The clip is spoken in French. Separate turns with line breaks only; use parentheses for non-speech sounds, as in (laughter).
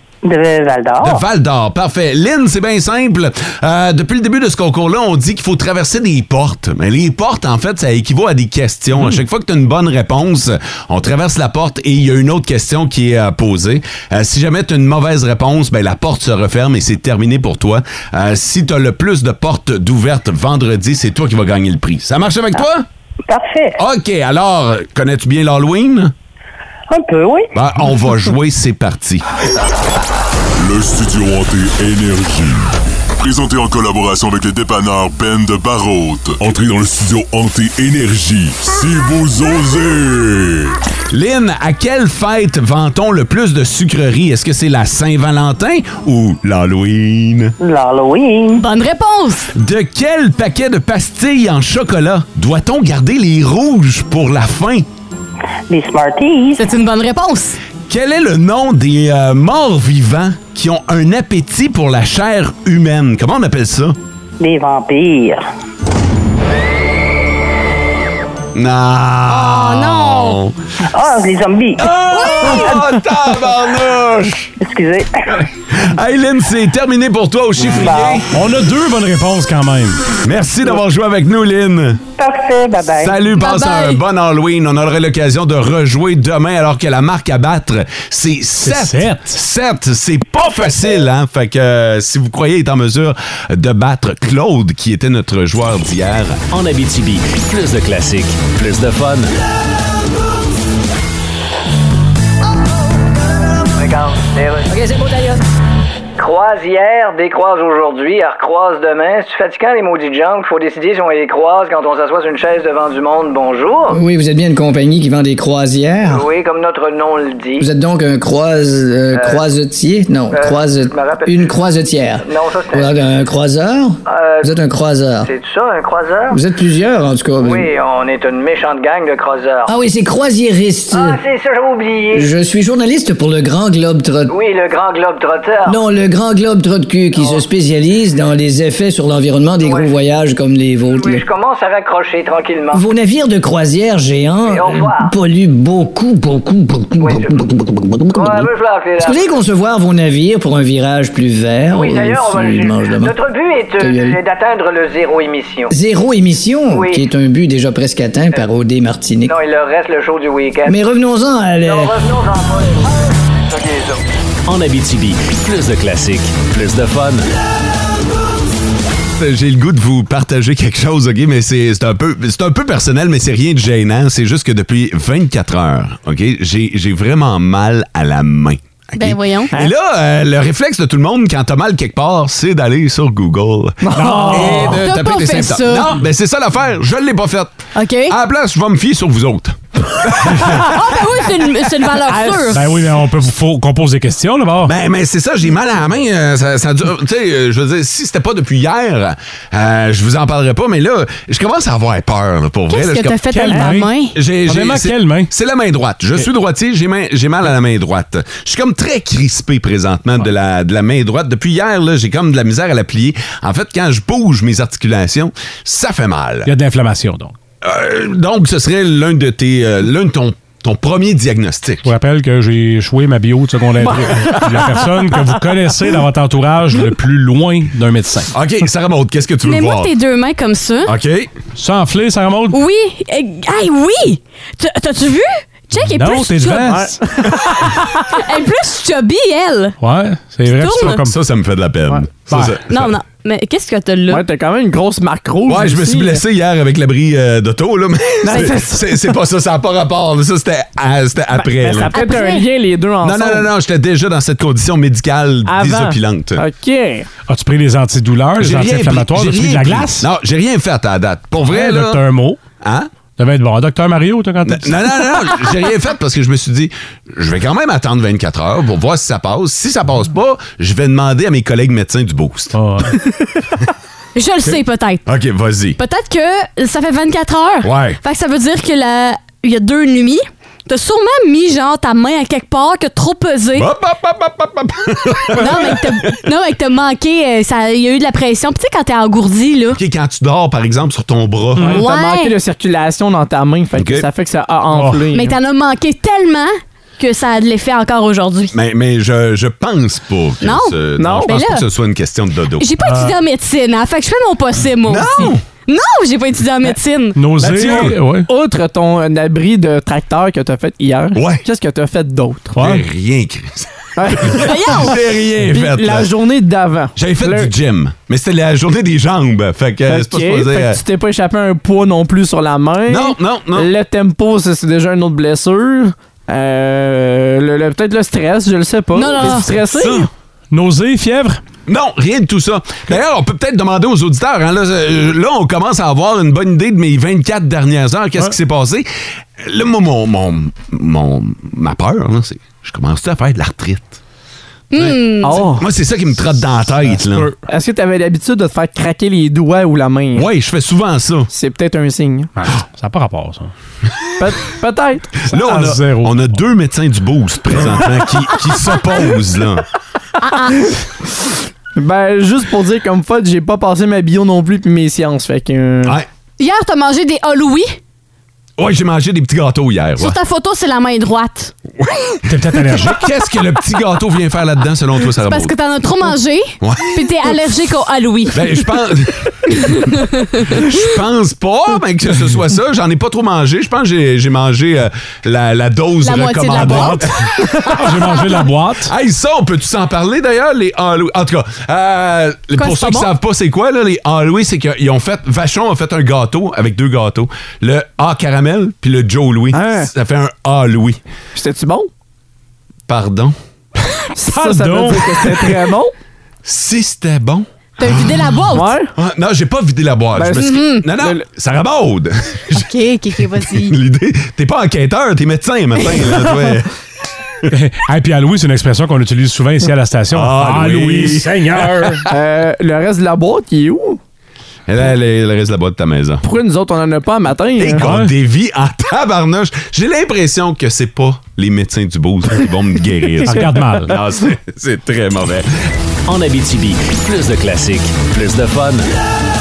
De Val d'Or.
De Val d'Or. Parfait. Lynn, c'est bien simple. Euh, depuis le début de ce concours-là, on dit qu'il faut traverser des portes. Mais les portes, en fait, ça équivaut à des questions.
Hmm.
À chaque fois que tu as une bonne réponse, on traverse la porte et il y a une autre question qui est euh, posée. Euh, si jamais tu as une mauvaise réponse, ben, la porte se referme et c'est terminé pour toi. Euh, si tu as le plus de portes d'ouvertes vendredi, c'est toi qui vas gagner le prix. Ça marche avec toi?
Parfait.
OK. Alors, connais-tu bien l'Halloween?
Un peu, oui.
Ben, on va jouer, c'est parti.
Le studio hanté Énergie. Présenté en collaboration avec le dépanneur Ben de Barraute. Entrée dans le studio hanté Énergie. Si vous osez.
Lynn, à quelle fête vend-on le plus de sucreries? Est-ce que c'est la Saint-Valentin ou l'Halloween?
L'Halloween.
Bonne réponse.
De quel paquet de pastilles en chocolat doit-on garder les rouges pour la fin?
Les Smarties.
C'est une bonne réponse.
Quel est le nom des euh, morts vivants qui ont un appétit pour la chair humaine? Comment on appelle ça?
Les vampires.
Oh,
Ah,
non.
non.
Ah, les zombies.
Oh, (laughs) tabarnouche!
Excusez.
(laughs) Hey Lynn, c'est terminé pour toi au chiffrier.
On a deux bonnes réponses quand même.
Merci d'avoir joué avec nous, Lynn.
Parfait, bye bye.
Salut, passe un bon Halloween. On aura l'occasion de rejouer demain alors que la marque à battre, c'est 7. 7, c'est pas facile, hein? Fait que euh, si vous croyez être en mesure de battre Claude, qui était notre joueur d'hier.
En Abitibi, plus de classiques, plus de fun.
Ok, c'est bon, d'ailleurs.
Croise hier, décroise aujourd'hui, elle recroise demain. C'est fatigant les maudits gens qu'il faut décider si on les croise quand on s'assoit sur une chaise devant du monde. Bonjour.
Oui, vous êtes bien une compagnie qui vend des croisières.
Oui, comme notre nom le dit.
Vous êtes donc un croise, euh, croisetier? Non,
euh, je
croise,
me rappelle
une
plus.
croisetière.
Non, ça, c'est-
Vous êtes un croiseur? vous êtes un croiseur.
C'est ça, un croiseur?
Vous êtes plusieurs, en tout cas.
Oui, on est une méchante gang de croiseurs.
Ah oui, c'est croisiériste.
Ah, c'est ça, j'avais oublié.
Je suis journaliste pour le Grand Globe Trot.
Oui, le grand globe trotteur.
Non, le Grand Globe Trot Cul qui se spécialise dans les effets sur l'environnement des gros voyages comme les vôtres. là.
Je commence à raccrocher tranquillement.
Vos navires de croisière géants
Et au revoir.
euh, polluent beaucoup, beaucoup, beaucoup, beaucoup, beaucoup, beaucoup, beaucoup, beaucoup.
Ouais, je vais l'appeler, là.
Est-ce que vous allez concevoir vos navires pour un virage plus vert?
Oui,
euh,
d'ailleurs, on va-
s'ils mangent de
notre but est
Ta
euh,
gueule.
d'atteindre le zéro émission.
Zéro émission,
Oui.
qui est un but déjà presque atteint par O.D. Martinique.
Non, il leur
(laughs)
reste le show du week-end.
Mais revenons-en à la-
Non, revenons-en pas.
En Abitibi, plus de classiques, plus de fun.
J'ai le goût de vous partager quelque chose, OK? Mais c'est c'est un, peu- c'est un peu personnel, mais c'est rien de gênant. C'est juste que depuis 24 heures, OK? J'ai j'ai vraiment mal à la main. OK?
Ben voyons.
Et là, euh, le réflexe de tout le monde quand t'as mal quelque part, c'est d'aller sur Google et de
T'as
taper
pas
des
fait
symptômes.
ça.
Non, ben c'est ça l'affaire. Je l'ai pas faite.
OK.
À la place, je vais me fier sur vous autres.
Ah, ben oui, c'est une, c'est une valeur
Ah,
sûre.
Ben oui, mais on peut faut qu'on pose des questions d'abord.
Ben, mais c'est ça, j'ai mal à la main. euh, ça, ça dure. Tu sais, euh, je veux dire, si c'était pas depuis hier, euh, je vous en parlerai pas, mais là, je commence à avoir peur, là, pour vrai.
Qu'est-ce
là,
que
je
t'as
comme-
fait avec ta main?
J'ai, j'ai,
Honnêtement,
c'est-
quelle main?
C'est la main droite. Je suis droitier, j'ai, main- j'ai mal à la main droite. Je suis comme très crispé présentement de, la, de la main droite. Depuis hier, là, j'ai comme de la misère à la plier. En fait, quand je bouge mes articulations, ça fait mal.
Il y a de l'inflammation, donc.
Euh, donc, ce serait l'un de tes. euh, l'un de ton, ton premier diagnostic.
Je vous rappelle que j'ai échoué ma bio de
(laughs)
secondaire. trois. la personne que vous connaissez dans votre entourage le plus loin d'un médecin.
OK, Sarah Maud, qu'est-ce que tu veux
Mais moi,
voir?
tes deux mains comme ça.
OK.
S'enfler, Sarah Maud?
Oui. Eh, Hey, oui! Tu- T'as-tu vu? Check, est
Non,
plus
t'es
chub-
devant.
Elle est plus chubby, elle.
Ouais, c'est vrai.
tournes?
que c'est pas comme
Ça, ça me fait de la peine. Ça, ça-
Non, non. Mais qu'est-ce que t'as là?
Ouais, t'as quand même une grosse marque rouge.
Ouais, je me
aussi,
suis
là.
blessé hier avec l'abri euh, d'auto, là, mais
euh, (laughs) Non,
c'est-
c'est ça.
c'est c'est pas ça, ça n'a pas rapport. là. Ça, c'était à- c'était après.
Ben, ça
là.
a peut-être
Après.
un lien, les deux
Non,
ensemble.
non, non, non, j'étais déjà dans cette condition médicale
Avant.
désopilante.
OK.
As-tu pris les antidouleurs, les
J'ai rien
anti-inflammatoires,
pris,
as-tu
j'ai
pris de la
rien
glace?
pris. Non, j'ai rien fait à la date. Pour vrai, là.
docteur Mo.
Hein?
Devait être bon. Docteur Mario, t'as quand t'as
Non,
dit
non,
ça?
non, (laughs) non, j'ai rien fait parce que je me suis dit, je vais quand même attendre 24 heures pour voir si ça passe. Si ça passe pas, je vais demander à mes collègues médecins du Boost.
Ah, ouais.
Je le sais, peut-être.
(laughs) OK, vas-y.
Peut-être que ça fait 24 heures.
Ouais.
Fait que ça veut dire que la... il y a deux nuits, t'as sûrement mis genre ta main à quelque part que trop pesé.
Hop, hop, hop, hop, hop, hop.
Non, mais que t'as- non, mais que t'as manqué, euh, ça- il y a eu de la pression. Puis tu sais, quand t'es engourdi, là.
OK, quand tu dors, par exemple, sur ton bras.
Ouais, T'as
Ouais.
manqué de circulation dans ta main, fait que
Ok.
ça fait que ça a enflé.
Mais t'en as manqué tellement que ça a de l'effet encore aujourd'hui.
Mais, mais je, je pense pas que
Non.
ce,
Non.
je
Mais
pense
là-
pas que ce soit une question de dodo.
J'ai
Euh,
pas étudié en médecine, hein, fait que je fais mon possible, moi
Non!
aussi. Non, j'ai pas étudié en médecine.
Ben, Nausée, euh,
Mathieu.
ouais.
Outre ton euh, abri de tracteur que t'as fait hier,
Ouais.
qu'est-ce que t'as fait d'autre?
J'ai
Ouais.
Euh, rien, Chris.
(laughs) Voyons!
J'ai rien
Puis
fait. là.
la journée d'avant.
J'avais fait
Le-
du gym, mais c'était la journée des jambes. Fait que euh, c'est pas
Ok,
supposé.
fait
euh,
que tu t'es pas échappé un poids non plus sur la main.
Non, non, non.
Le tempo, ça, c'est déjà une autre blessure. Euh, le- le- Peut-être le stress, je le sais pas.
Non, non,
T'es-tu
non.
stressé?
Nausée, fièvre?
Non, rien de tout ça. D'ailleurs, on peut peut-être demander aux auditeurs. hein, là, euh, là, on commence à avoir une bonne idée de mes 24 dernières heures. Qu'est-ce qui s'est passé? Là, moi, mon, mon, mon- ma peur, là, c'est je commence à faire de l'arthrite.
Hmm.
Oh.
Moi, c'est ça qui me trotte dans la tête. Là.
Est-ce que t'avais l'habitude de te faire craquer les doigts ou la main?
Ouais, je fais souvent ça.
C'est peut-être un signe.
Ah, Ça n'a pas rapport, ça.
(laughs) Pe- peut-être.
Là, on
À
a,
zéro.
on a deux médecins du boost présentement qui, qui s'opposent. là.
Ah, Ben, juste pour dire comme fun, j'ai pas passé ma bio non plus puis mes sciences. Fait que. euh,
Ouais.
Hier, t'as mangé des Halloween?
Ouais, j'ai mangé des petits gâteaux hier. ouais.
Sur ta photo, c'est la main droite.
T'es peut-être allergique.
Qu'est-ce que le petit gâteau vient faire là-dedans, selon toi, Sarah
Parce que t'en as trop mangé,
Ouais.
puis t'es allergique au à Louis.
Ben,
(laughs)
je pense. Je pense pas, mais que ce soit ça. J'en ai pas trop mangé. Je pense que j'ai- j'ai mangé euh, la, la dose
La moitié de la
recommandée.
boîte.
(laughs) j'ai mangé la boîte. Hey, ça, on peut-tu s'en parler d'ailleurs, les Halloween? En tout cas, euh,
Quoi,
pour
c'est
ceux
pas
qui
bon?
savent pas c'est quoi, là, les Halloween, c'est qu'ils ont fait. Vachon a fait un gâteau avec deux gâteaux. Le A caramel puis le Joe Louis. Ça fait un Halloween.
Ah. C'était-tu bon?
Pardon?
Ça, ça veut dire que c'était très bon.
Si c'était bon.
T'as vidé la boîte.
Ouais.
Ah, Non, j'ai pas vidé la boîte.
Ben,
Je me suis-
mhm.
Non, non, ça rabaude.
(laughs)
(laughs)
OK, OK, OK, vas-y.
L'idée, t'es pas enquêteur, t'es médecin (laughs) matin, là,
(laughs)
toi.
Et puis Louis, c'est une expression qu'on utilise souvent ici à la station.
Ah,
Ah,
(laughs)
Louis,
Louis.
Seigneur!
Euh, le reste de la boîte, il est où?
Et là, le, le reste de la boîte de ta maison.
Pourquoi nous autres, on en a pas un matin?
Et
hein?
qu'on dévie en tabarnouche. J'ai l'impression que c'est pas les médecins du beau qui vont me guérir.
(laughs) Ça regarde mal.
Non, c'est- c'est très mauvais.
En Abitibi, plus de classiques, plus de fun.